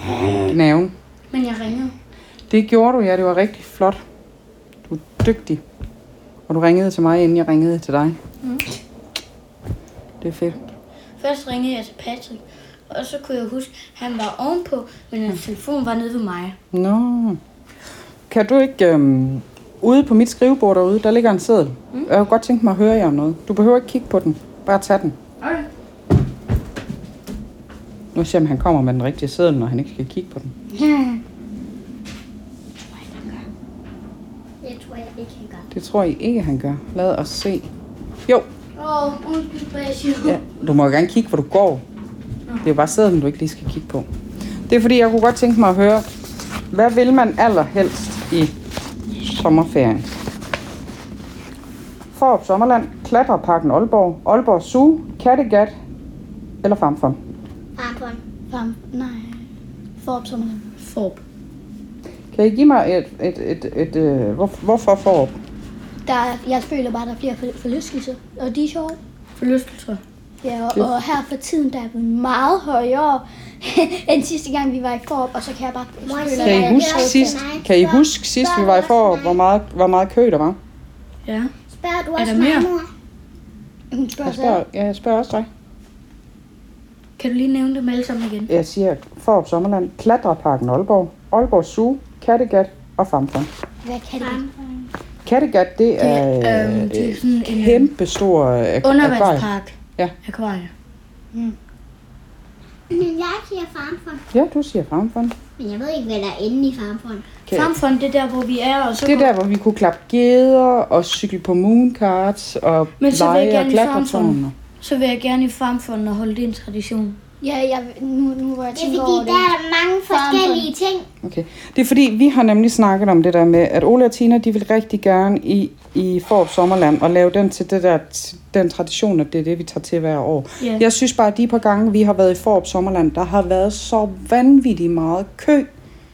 gnaven. Men jeg ringede. Det gjorde du, ja. Det var rigtig flot. Du er dygtig. Og du ringede til mig, inden jeg ringede til dig. Mm. Det er fedt. Først ringede jeg til Patrick, og så kunne jeg huske, at han var ovenpå, men hans telefon var nede ved mig. Nå. Kan du ikke øhm, ude på mit skrivebord derude, der ligger en seddel. Mm. Jeg kunne godt tænke mig at høre jer om noget. Du behøver ikke kigge på den. Bare tag den. Okay. Nu ser jeg, om han kommer med den rigtige seddel, når han ikke skal kigge på den. Det tror jeg ikke, han gør. Det tror jeg ikke, han gør. Lad os se. Jo, Åh, oh, undskyld, Basio. ja. du må jo gerne kigge, hvor du går. Det er jo bare sædlen, du ikke lige skal kigge på. Det er fordi, jeg kunne godt tænke mig at høre, hvad vil man allerhelst i sommerferien? Forop Sommerland, Klatreparken Aalborg, Aalborg Zoo, Kattegat eller Farmfond? Farmfond. Bam. Nej. Forop som Forb. Kan I give mig et, et, et, et, et hvor, hvorfor Forop? Der, er- jeg føler bare, der er flere for- forlystelser, og de er sjove. Forlystelser. Ja, og, og her for tiden, der er vi meget højere end sidste gang, vi var i Forop, og så kan jeg bare... Mor, så føler jeg- siger Kan I Ja, det huske er også sidst, mig. kan I huske sidst vi var i Forop, hvor meget, hvor meget kø der var? Ja. Spørger du Er også der mere? mig, mor? Hun spørger Jeg sig, spørger, ja, jeg spørger også dig. Kan du lige nævne dem alle sammen igen? Jeg siger Forop Sommerland, Klatreparken Aalborg, Aalborg Zoo, Kattegat og Famfam. hvad kan det? Kattegat, det er øhm, øh, det er sådan en øh, kæmpe stor akvarie. undervandspark. Ja. Akvarie. Men jeg siger farmfond. Ja, du siger Famfam. Men jeg ved ikke, hvad der er inde i farmfond. Okay. Farmfond, det er der, hvor vi er, og så Det er der, hvor vi kunne klappe geder og cykle på mooncarts og Men så vil jeg lege og gerne i klatretårne. Så vil jeg gerne i farmfonden og holde det en tradition. Ja, jeg, nu, nu hvor jeg Det er tænker fordi, over det. der er mange forskellige ting. Okay. Det er fordi, vi har nemlig snakket om det der med, at Ole og Tina, de vil rigtig gerne i, i Forop Sommerland og lave den til det der, den tradition, at det er det, vi tager til hver år. Ja. Jeg synes bare, at de par gange, vi har været i Forop Sommerland, der har været så vanvittigt meget kø,